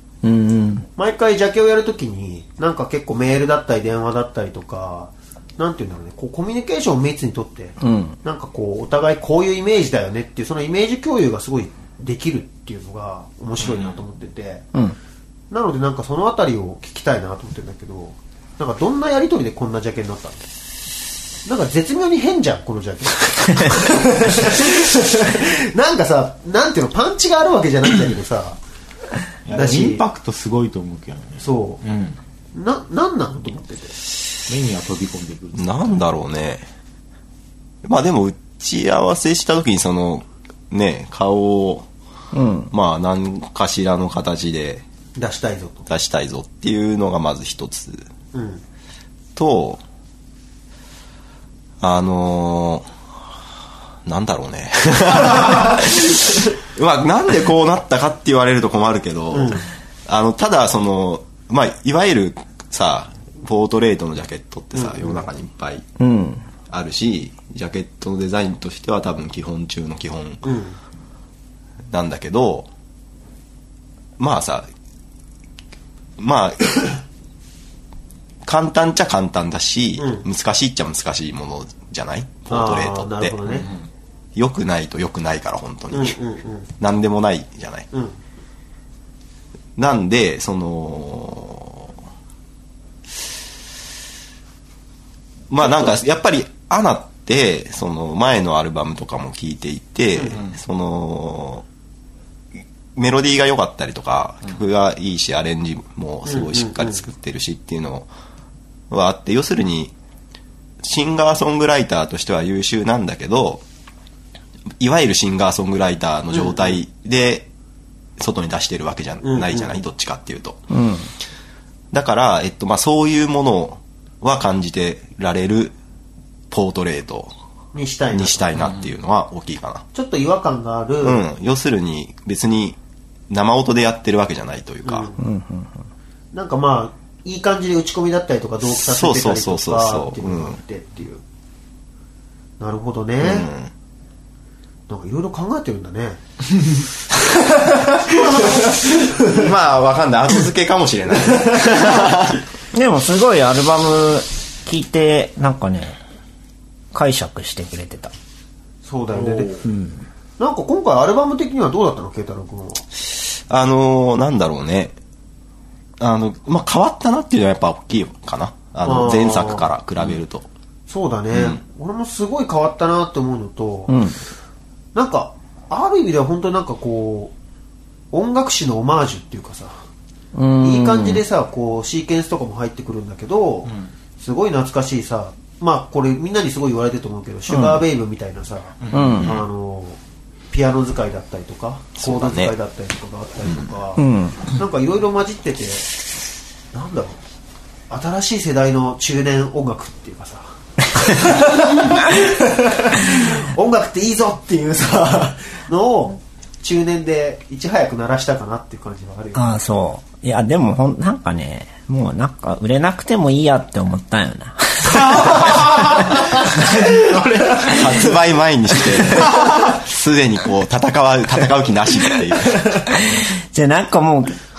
うんうん。毎回ジャケをやるときになんか結構メールだったり電話だったりとかなんていうんだろうねこうコミュニケーションを密にとって、なんかこうお互いこういうイメージだよねっていうそのイメージ共有がすごいできるっていうのが面白いなと思ってて、なのでなんかそのあたりを聞きたいなと思ってるんだけどなんかどんなやりとりでこんなジャケになったのなんか絶妙に変じゃんこのジャケットなんかさなんていうのパンチがあるわけじゃないんだけどさいやだしインパクトすごいと思うけどねそう、うんななんなのと思ってて目には飛び込んでくるなんだろうね。まあでも、打ち合わせした時にその、ね、顔を、まあ何かしらの形で出したいぞと出したいぞっていうのがまず一つうんと、あのーなんだろうね。 まあなんでこうなったかって言われると困るけど、あの、ただその、まあいわゆるさ、ポートレートのジャケットってさ、世の中にいっぱいうん。あるしジャケットのデザインとしては多分基本中の基本うんなんだけど、まあさまあ 簡単っちゃ簡単だし、うん難しいっちゃ難しいものじゃないポートレートあっなるて、ほどね良くないと良くないから本当に、うんうんうん何でもないじゃないうんなんで、その、まあなんか、やっぱり、アナって、その、前のアルバムとかも聞いていて、その、メロディーが良かったりとか、曲がいいし、アレンジもすごいしっかり作ってるしっていうのはあって、要するに、シンガーソングライターとしては優秀なんだけど、いわゆるシンガーソングライターの状態で、外に出してるわけじゃないじゃない、どっちかっていうと。だから、えっと、まあ、そういうものは感じてられるポートレートにしたいなにしたいなっていうのは大きいかちょっと違和感がある、な。うん。要するに、別に生音でやってるわけじゃないというか、なんかまあいい感じで打ち込みだったりとか同期させてたりそうそうとそうそうかそうっていうのがあってっていう、なるほどね、うんなんかいろいろ考えてるんだね まあ、わかんない。後付けかもしれない。でもすごいアルバム聞いて、なんかね、解釈してくれてた。そうだよね、でなんか今回アルバム的にはどうだったの慶太郎君はあのーなんだろうね。あの、まあ、変わったなっていうのはやっぱ大きいかな。あの、あー前作から比べると。そうだね、俺もすごい変わったなって思うのと、なんかある意味では本当になんかこう音楽史のオマージュっていうかさいい感じでさこうシーケンスとかも入ってくるんだけど、すごい懐かしいさまあこれみんなにすごい言われてると思うけど、シュガーベイブみたいなさ、あのピアノ使いだったりとかコそーうだドね使いだったりとかがあったりとか、なんかいろいろ混じっててなんだろう新しい世代の中年音楽っていうか さ音楽っていいぞっていうさのを中年でいち早く鳴らしたかなっていう感じはあるよねああ、そう。いや、でもほん、なんかね、もうなんか売れなくてもいいやって思ったんよな。発売前にして、すでにこう、戦う、戦う気なしっていう。じゃあなんかもう、